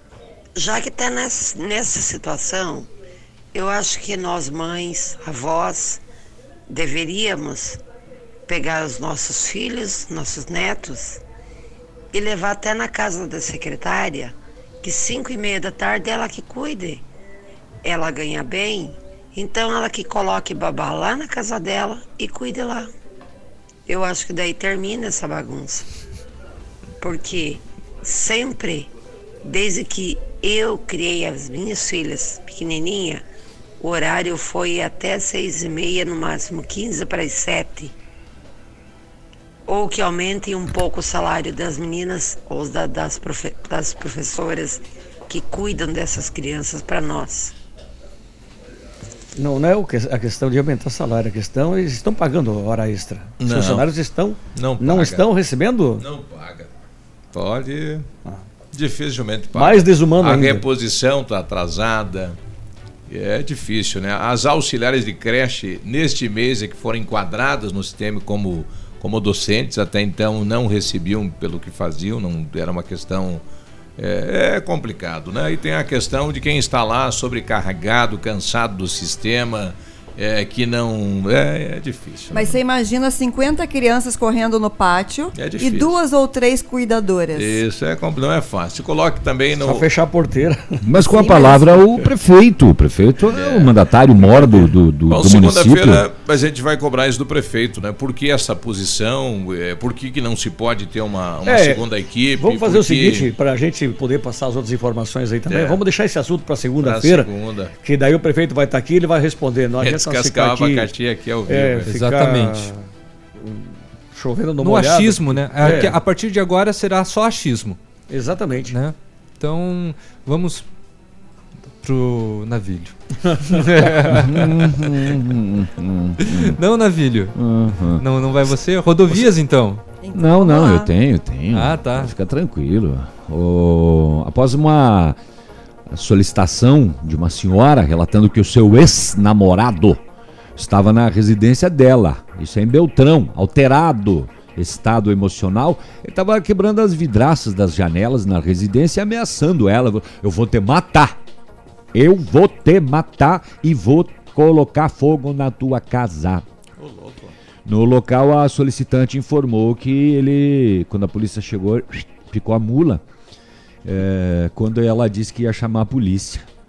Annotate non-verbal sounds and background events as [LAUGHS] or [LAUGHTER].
Já que está nessa, nessa situação, eu acho que nós mães, avós, deveríamos pegar os nossos filhos, nossos netos e levar até na casa da secretária, que cinco e meia da tarde é ela que cuide. Ela ganha bem, então ela que coloque babá lá na casa dela e cuide lá. Eu acho que daí termina essa bagunça. Porque sempre, desde que eu criei as minhas filhas pequenininha, o horário foi até seis e meia, no máximo 15 para as sete. Ou que aumentem um pouco o salário das meninas ou da- das, profe- das professoras que cuidam dessas crianças para nós. Não, não é a questão de aumentar salário, a questão é eles estão pagando hora extra. Os Não. funcionários estão Não não paga. estão recebendo? Não paga. Pode. Dificilmente paga. Mais desumano A ainda. reposição está atrasada. É difícil, né? As auxiliares de creche, neste mês, é que foram enquadradas no sistema como, como docentes, até então não recebiam pelo que faziam, não era uma questão. É, é complicado, né? E tem a questão de quem está lá sobrecarregado, cansado do sistema, é, que não. É, é difícil. Mas você imagina 50 crianças correndo no pátio É e duas ou três cuidadoras. Isso é, não é fácil. Coloque também no. Só fechar a porteira. Mas com a palavra o prefeito. O prefeito é, o mandatário mora do, do, do, Bom, do segunda-feira a gente vai cobrar isso do prefeito, né? Por que essa posição? É, por que, que não se pode ter uma, uma É, segunda equipe? Vamos fazer Por o seguinte, para a gente poder passar as outras informações aí também. É. Vamos deixar esse assunto para segunda-feira. Segunda. Que daí o prefeito vai estar aqui e ele vai responder. Não É, adianta descascar ficar o aqui, abacaxi aqui ao vivo, é, ficar Exatamente. Chovendo no, No molhado. achismo, né? A- É. A partir de agora será só achismo. Exatamente. Né? Então, vamos pro navilho. [LAUGHS] não, navilho. Uhum. Não, não vai você? Rodovias, então. Não, não, eu tenho, eu tenho. Ah, tá. Fica tranquilo. O- Após uma solicitação de uma senhora relatando que o seu ex-namorado estava na residência dela, isso é em Beltrão, alterado estado emocional, ele estava quebrando as vidraças das janelas na residência e ameaçando ela. Eu vou te matar. Eu vou te matar e vou colocar fogo na tua casa. No local, a solicitante informou que ele, quando a polícia chegou, [SNIFFS] picou a mula. É, quando ela disse que ia chamar a polícia.